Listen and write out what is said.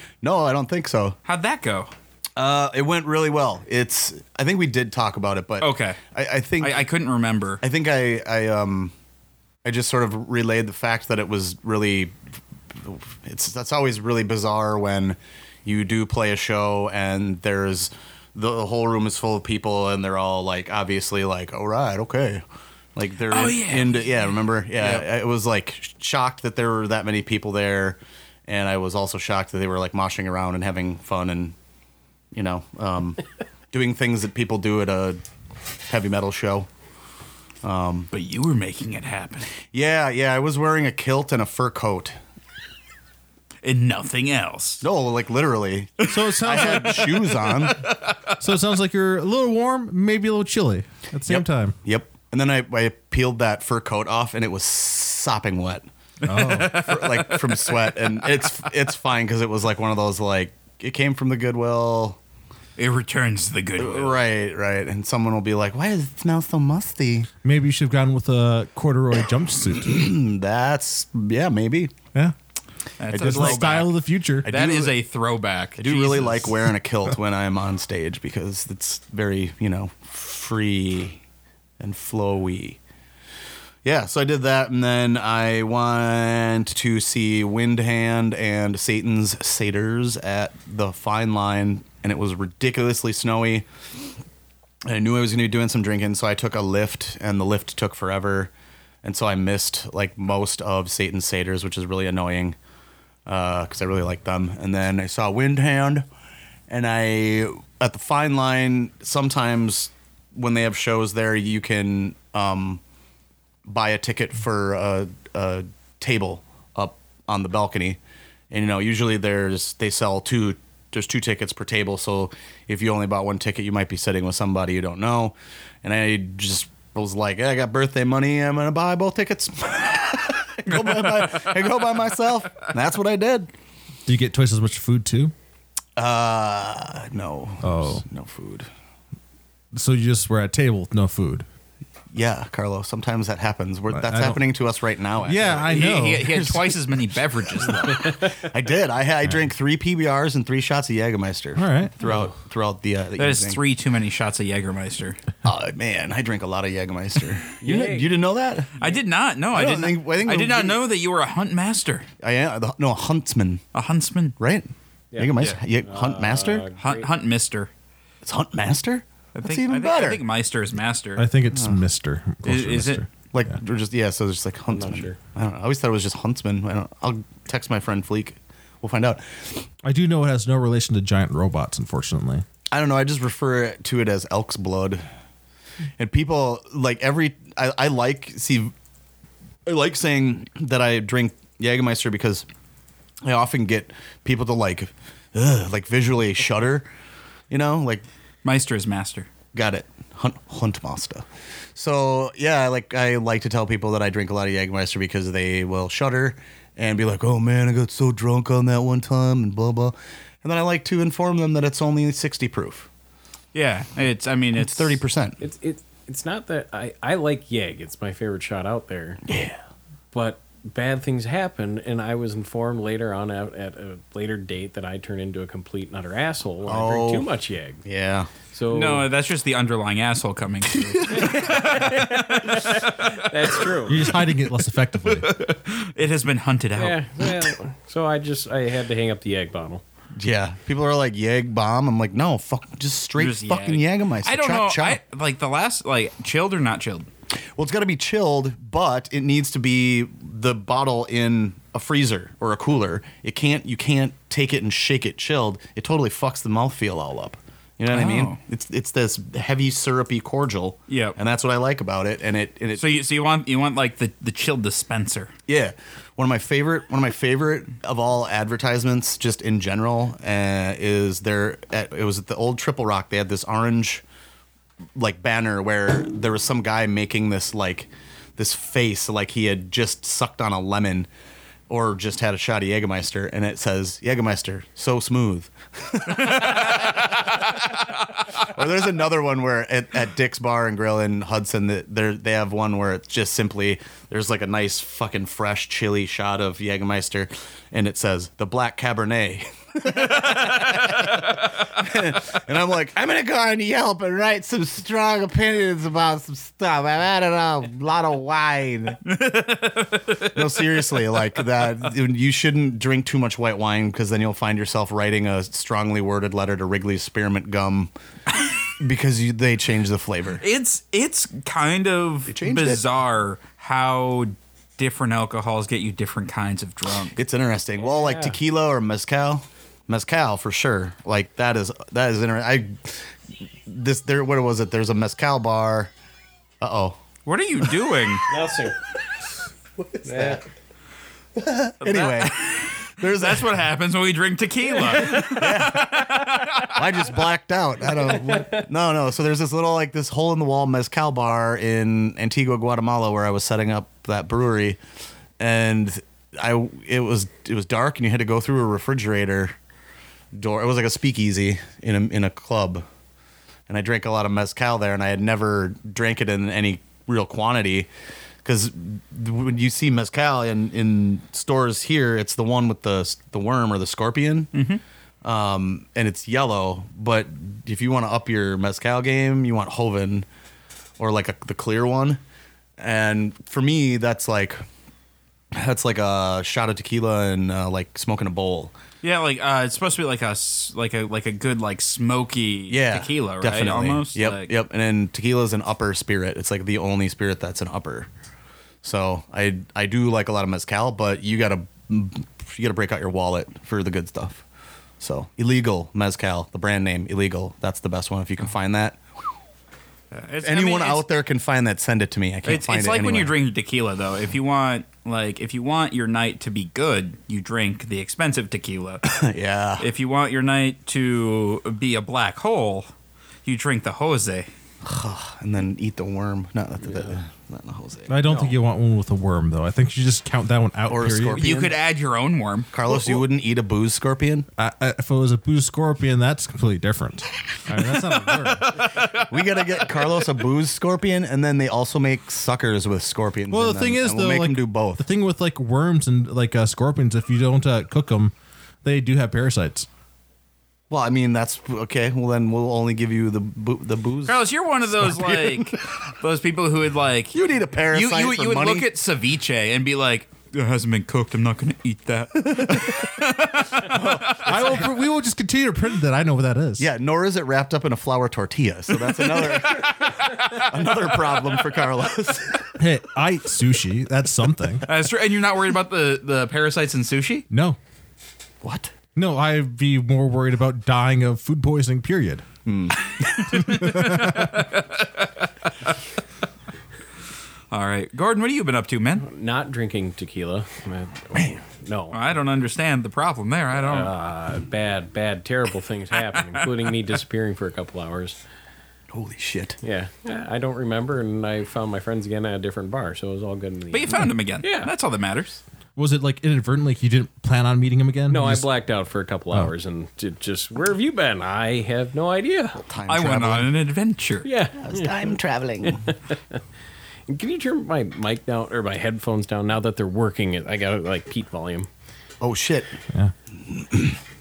No, I don't think so. How'd that go? Uh, it went really well. It's I think we did talk about it, but Okay. I, I think I, I couldn't remember. I think I I um I just sort of relayed the fact that it was really it's that's always really bizarre when you do play a show and there's the, the whole room is full of people and they're all like obviously like all right okay like they're Oh, in- yeah. into yeah remember yeah I- I was like sh- shocked that there were that many people there and I was also shocked that they were like moshing around and having fun and you know um doing things that people do at a heavy metal show But you were making it happen. Yeah, yeah, I was wearing a kilt and a fur coat. And nothing else. No, like literally, so it sounds like shoes on. so it sounds like you're a little warm, maybe a little chilly at the same Yep. time. Yep. And then I, I peeled that fur coat off, and it was sopping wet, Oh, fr- like from sweat. And it's it's fine because it was like one of those like it came from the Goodwill. It returns the goodwill. Right, right. And someone will be like, "Why does it smell so musty?" maybe you should have gone with a corduroy jumpsuit. And That's yeah, maybe. Yeah, That's it's the style of the future. That do- is a throwback. I do really Jesus. like wearing a kilt when I'm on stage because it's very, you know, free and flowy. Yeah, so I did that, and then I went to see Windhand and Satan's Satyrs at the Fine Line, and it was ridiculously snowy. I knew I was going to be doing some drinking, so I took a lift, and the lift took forever, and so I missed like most of Satan's Satyrs, which is really annoying because uh, I really like them. And then I saw Windhand, and I at the Fine Line. Sometimes when they have shows there, you can um, buy a ticket for a, a table up on the balcony, and you know usually there's they sell two. There's two tickets per table, so if you only bought one ticket, you might be sitting with somebody you don't know. And I just was like, "Hey, I got birthday money. I'm gonna buy both tickets. go buy my, I go by myself. And that's what I did. Do you get twice as much food too? Uh, no. Oh. no food. So you just were at a table with no food. Yeah, Carlo. Sometimes that happens. We're, I- that's I don't- happening to us right now. Actually. Yeah, I He, know. he, he had twice as many beverages though. I did. I had- I drank three PBRs and three shots of Jägermeister. All right. Throughout throughout the, uh, the That is evening. three too many shots of Jägermeister. Oh man, I drink a lot of Jägermeister. you, didn't, you didn't know that? I did not. No, I, don't didn't. think- I I, think did the- not know that you were a hunt master, I am the, no a huntsman, a huntsman, right? Yeah. Jägermeister, Jä- hunt master. hunt hunt mister. it's hunt master. Uh, I That's think, even I think, better. I think meister is master. I think it's Mister. is, is it? like or just yeah, so there's like huntsman. sure. I don't know. I always thought it was just huntsman. I don't, I'll text my friend Fleek. We'll find out. I do know it has no relation to giant robots, unfortunately. I don't know. I just refer to it as elk's blood. And people like every I, I like see I like saying that I drink Jägermeister because I often get people to like ugh, like visually shudder, you know, like Meister is master. Got it. Hunt, hunt master. So yeah, I like I like to tell people that I drink a lot of Jägermeister because they will shudder and be like, "Oh man, I got so drunk on that one time," and blah blah. And then I like to inform them that it's only sixty proof. Yeah, it's. I mean, it's It's thirty percent. It's it, it's not that I I like Yeg. It's my favorite shot out there. Yeah. But bad things happen, and I was informed later on at, at a later date that I turned into a complete and utter asshole when I Oh. drink too much yag. Yeah. So Oh. No, that's just the underlying asshole coming through. that's true. You're just hiding it less effectively. it has been hunted out. yeah, well, so I just I had to hang up the yag bottle. Yeah. People are like, yag bomb. I'm like, no, fuck, just straight Just fucking yag. yag on myself. I don't chop, know. Chop. I, like the last, like chilled or not chilled. Well, it's got to be chilled, but it needs to be the bottle in a freezer or a cooler. It can't. You can't take it and shake it chilled. It totally fucks the mouthfeel all up. You know what I Oh. mean? It's it's this heavy syrupy cordial. Yep. And that's what I like about it. And it and it. So you, so you want you want like the the chilled dispenser. Yeah, one of my favorite, one of my favorite of all advertisements, just in general, uh, is there. At, it was at the old Triple Rock. They had this orange, like banner where there was some guy making this like, this face like he had just sucked on a lemon, or just had a shot of Jägermeister, and it says Jägermeister so smooth. or there's another one where at, at Dick's Bar and Grill in Hudson, that there they have one where it's just simply there's like a nice fucking fresh chili shot of Jägermeister, and it says the Black Cabernet. and I'm like, I'm gonna go on Yelp and write some strong opinions about some stuff. I've had it all, a lot of wine. no, seriously, like that. You shouldn't drink too much white wine because then you'll find yourself writing a strongly worded letter to Wrigley's Spearmint Gum because you, they change the flavor. It's it's kind of changed it. bizarre how different alcohols get you different kinds of drunk. It's interesting. Well, like tequila or mezcal, mezcal for sure. Like that is that is interesting. I this there what was it? There's a mezcal bar. Uh oh. What are you doing? Nothing. what is that? Anyway, there's That's what happens when we drink tequila. I just blacked out. I don't. What, no, no. So there's this little like this hole in the wall mezcal bar in Antigua, Guatemala, where I was setting up that brewery, and I it was it was dark, and you had to go through a refrigerator door. It was like a speakeasy in a in a club, and I drank a lot of mezcal there, and I had never drank it in any real quantity. Because when you see mezcal in, in stores here, it's the one with the the worm or the scorpion um, and it's yellow. But if you want to up your mezcal game, you want Hoven or like a, the clear one. And for me, that's like that's like a shot of tequila and uh, like smoking a bowl. yeah, like uh, it's supposed to be like a s- like a like a good like smoky Yeah, tequila, right? Definitely. Almost. Yep, Like- yep. And then tequila is an upper spirit. It's like the only spirit that's an upper. So I I do like a lot of mezcal, but you gotta you gotta break out your wallet for the good stuff. So illegal mezcal, the brand name illegal. That's the best one if you can find that. It's- I mean, anyone it's- out there can find that, send it to me. I can't It's, find it's it. like when anywhere. you're drinking tequila, though. If you want, like, if you want your night to be good, you drink the expensive tequila. Yeah. if you want your night to be a black hole, you drink the Jose. and then eat the worm. Not that, that- not the Jose. I don't think you want one with a worm, though. I think you just count that one out. Or a period. scorpion. You could add your own worm. Carlos, you wouldn't eat a booze scorpion? I, I, if it was a booze scorpion, that's completely different. I mean, that's not a worm. we gotta get Carlos a booze scorpion, and then they also make suckers with scorpions. Well, in the them, thing is, and though, we'll make like, them do The both. thing with like worms and like uh, scorpions, if you don't uh, cook them, they do have parasites. Well, I mean, that's okay. Well, then we'll only give you the boo- the booze. Carlos, you're one of those like those people who would like you need a parasite you you, for you would money. look at ceviche and be like, "It hasn't been cooked. I'm not going to eat that." I will. We will just continue to print that. I know what that is. yeah, nor is it wrapped up in a flour tortilla. So that's another another problem for Carlos. Hey, I eat sushi. That's something. That's true. And you're not worried about the the parasites in sushi. No, what? no. I'd be more worried about dying of food poisoning. Period. All right, Gordon, what have you been up to, man? Not drinking tequila. Eh, No. I don't understand the problem there. I don't. Uh, bad, bad, terrible things happen, including me disappearing for a couple hours. Holy shit! Yeah, I don't remember, and I found my friends again at a different bar, so it was all good in the But you end. found him again. Yeah. That's all that matters. Was it like inadvertently? Like you didn't plan on meeting him again? no, You I just- blacked out for a couple hours, and it just where have you been? I have no idea. Time I went traveling. on an adventure. Yeah, time traveling. Can you turn my mic down or my headphones down now that they're working? I got like peak volume. Oh shit!